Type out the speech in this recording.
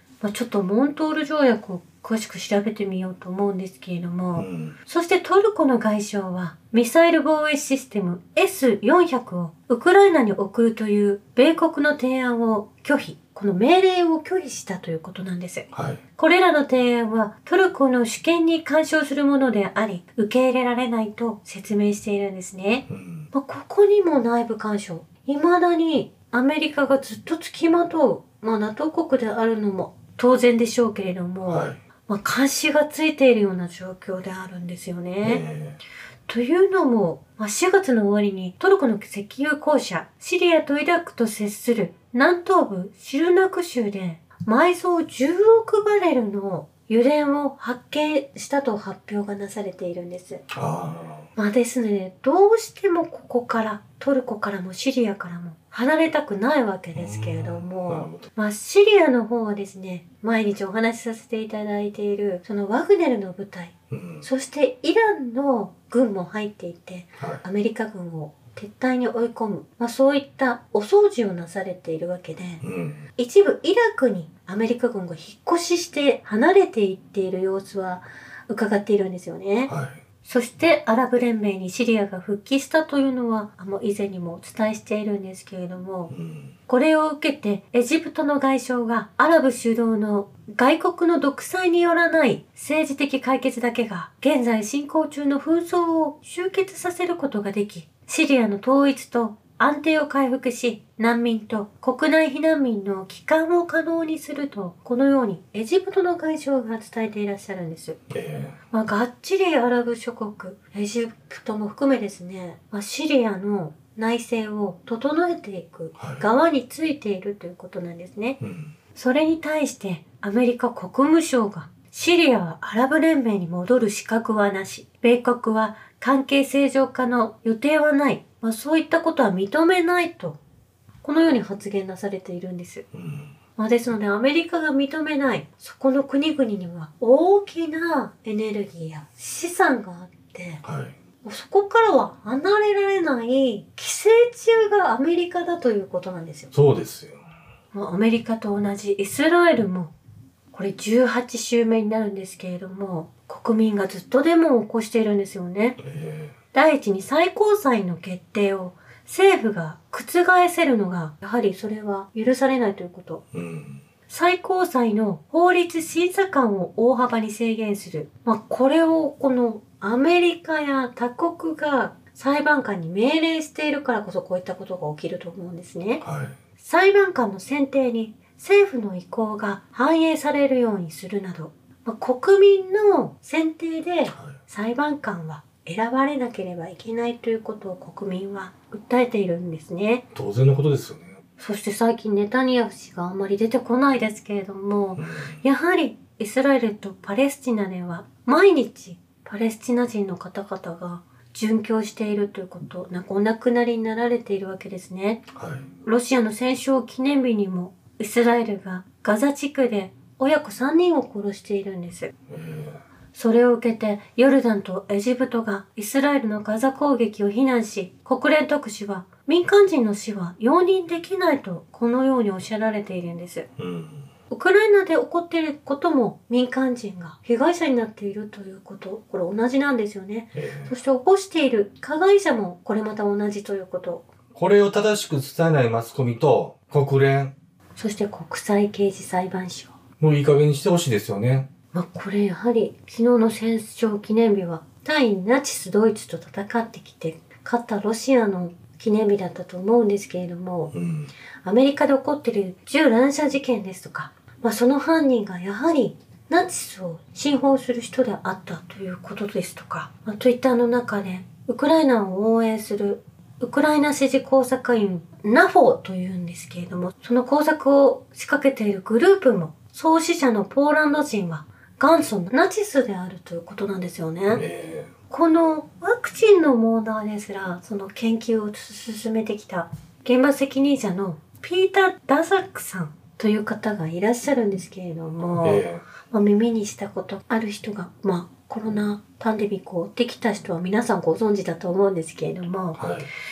まあ、ちょっとモントール条約を詳しく調べてみようと思うんですけれども、うん。そしてトルコの外相はミサイル防衛システム S400 をウクライナに送るという米国の提案を拒否、この命令を拒否したということなんです。はい。これらの提案はトルコの主権に干渉するものであり、受け入れられないと説明しているんですね。うん。まあ、ここにも内部干渉。未だにアメリカがずっと付きまとう、まあ、NATO 国であるのも当然でしょうけれども、はい。まあ、監視がついているような状況であるんですよね。えというのも、まあ、4月の終わりにトルコの石油公社、シリアとイラクと接する南東部シルナク州で埋蔵10億バレルの油田を発見したと発表がなされているんです。えあまあですね、どうしてもここから、トルコからもシリアからも離れたくないわけあ。ですけれども、うんなるほど。まあ、シリアの方はですね、毎日お話しさせていただいている、そのワグネルの部隊、うん。そしてイランの軍も入っていて、はい。アメリカ軍を撤退に追い込む、まあ、そういったお掃除をなされているわけで、うん。一部イラクにアメリカ軍が引っ越しして離れていっている様子は伺っているんですよね。はい。そしてアラブ連盟にシリアが復帰したというのは、あもう以前にもお伝えしているんですけれども、うん。これを受けてエジプトの外相がアラブ主導の外国の独裁によらない政治的解決だけが現在進行中の紛争を終結させることができ、シリアの統一と安定を回復し、難民と国内避難民の帰還を可能にすると、このようにエジプトの外相が伝えていらっしゃるんです。えまあ、がっちりアラブ諸国、エジプトも含めですね、まあ、シリアの内政を整えていくはい側についているということなんですね。えうん。それに対してアメリカ国務省がシリアはアラブ連盟に戻る資格はなし、米国は関係正常化の予定はない、まあ、そういったことは認めないと、このように発言なされているんです。うん。まあ、ですのでアメリカが認めないそこの国々には大きなエネルギーや資産があってはい。もうそこからは離れられない寄生虫がアメリカだということなんですよ。そうですよ。まあアメリカと同じイスラエルもこれ18週目になるんですけれども国民がずっとデモを起こしているんですよね。え第一に最高裁の決定を政府が覆せるのがやはりそれは許されないということ。えうん。最高裁の法律審査官を大幅に制限する。まあ、これをこのアメリカや他国が裁判官に命令しているからこそこういったことが起きると思うんですね。はい。裁判官の選定に政府の意向が反映されるようにするなど、まあ、国民の選定ではい。裁判官は選ばれなければいけないということを国民は訴えているんですね。当然のことですよね。そして最近ネタニヤフ氏があんまり出てこないですけれども、うん。やはりイスラエルとパレスチナでは毎日パレスチナ人の方々が殉教しているということ、なんかお亡くなりになられているわけですね。はい。ロシアの戦勝記念日にもイスラエルがガザ地区で親子3人を殺しているんです。ええそれを受けてヨルダンとエジプトがイスラエルのガザ攻撃を非難し、国連特使は民間人の死は容認できないとこのようにおっしゃられているんです。うん。ウクライナで起こっていることも民間人が被害者になっているということ、これ同じなんですよね。えそえして起こしている加害者もこれまた同じということ。これを正しく伝えないマスコミと国連、そして国際刑事裁判所。もういい加減にしてほしいですよね。まあ、これやはり昨日の戦勝記念日は対ナチスドイツと戦ってきて勝ったロシアの記念日だったと思うんですけれどもうん。アメリカで起こっている銃乱射事件ですとか、まあ、その犯人がやはりナチスを信奉する人であったということですとか、まあ、ツイッターの中でウクライナを応援するウクライナ支持工作員ナフォーというんですけれども、その工作を仕掛けているグループも、創始者のポーランド人は元祖ナチスであるということなんですよね。えこのワクチンの問題ですら、その研究を進めてきた現場責任者のピーター・ダザックさんという方がいらっしゃるんですけれどえも、えまあ、耳にしたことある人が、まあ、コロナパンデミックを追ってきた人は皆さんご存知だと思うんですけれどもえ、はい。